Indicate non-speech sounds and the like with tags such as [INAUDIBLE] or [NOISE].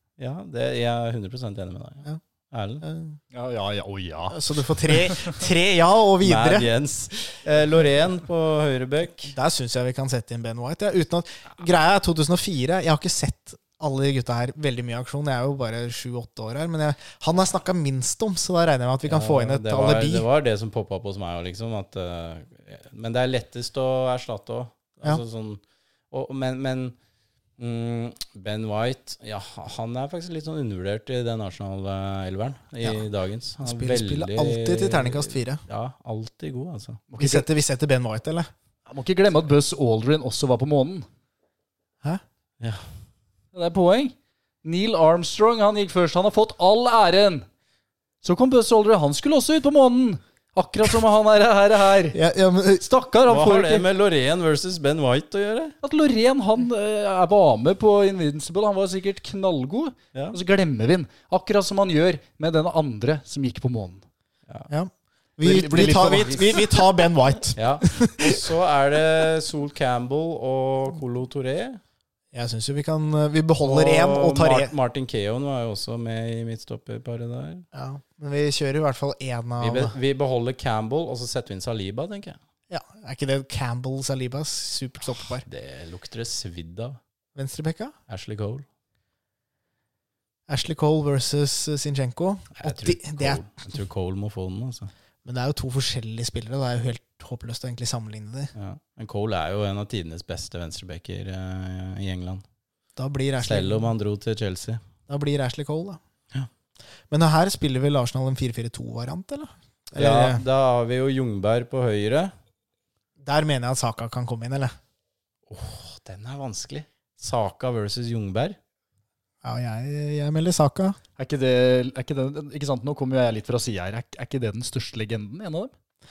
Ja, det, Jeg er 100 enig med deg. Ja. Erlend? Eh, Ja, ja, ja, å ja. Så du får tre, tre ja og videre. Mad Jens. Eh, Lorén på høyre bekk. Der syns jeg vi kan sette inn Ben White. Ja, uten at, greia er 2004. Jeg har ikke sett alle de gutta her veldig mye i aksjon. Jeg er jo bare sju-åtte år her. Men jeg, han har snakka minst om, så da regner jeg med at vi kan få inn et det var, alibi. Det var det som poppa opp hos meg òg, liksom. At, eh, men det er lettest å erstatte òg. Altså, sånn, og- men men mm, Ben White ja, han er faktisk litt sånn undervurdert i den Arsenal-elveren i Ja. dagens. Han er Spiller, spiller alltid til terningkast fire. Ja, alltid god, altså. Må Vi ikke, setter, vi setter Ben White, eller? gle- må ikke glemme at Buzz Aldrin også var på månen. Hæ? Ja. Det er poeng. Neil Armstrong han gikk først. Han har fått all æren. Så kom Buzz Aldrin. Han skulle også ut på månen. Akkurat som han er her. her. Ja, ja, men, eh, Stakkar, han Hva har får det ikke med Lorraine versus Ben White å gjøre? At Lorén han eh, var med på Invincible, han var sikkert knallgod. Ja. Og så glemmer vi han. Akkurat som han gjør med den andre som gikk på månen. ja. Vi, Det blir- blir vi, litt tar, vi, for vi, vi tar Ben White. [LAUGHS] Ja. Og så er det Sol Campbell og Colo Touré. Jeg syns jo vi kan eh, Vi beholder én og tar Mar- én. Martin Keon var jo også med i midtstopperparet der. Ja, men vi kjører i hvert fall én Vi, av be, vi beholder Campbell, og så setter vi inn Saliba, tenker jeg. ja, Er ikke det Campbell Salibas supert stoppepar? Det lukter det svidd av. Venstrebekka? Ashley Cole. Ashley Cole versus eh, Zinchenko. Jeg Og tror, det- det er- Cole, jeg tror Cole må få den, altså. Men det er jo to forskjellige spillere. og Det er jo helt håpløst å egentlig sammenligne dem. Ja. Men Cole er jo en av tidenes beste venstrebacker eh, i England. Da blir Ashley, Selv om han dro til Chelsea. da blir Ashley Cole, da. Ja. Men her spiller vel Arsenal en 4-4-2-variant, eller? eller eh, Ja, da har vi jo Jungberg på høyre. Der mener jeg at Saka kan komme inn, eller? Åh, den er vanskelig. Saka versus Jungberg. Ja, jeg, jeg melder Saka. Er ikke det, er ikke det ikke sant, Nå kommer jo jeg litt fra sida her. Er, ikke- er ikke det den største legenden? En av dem?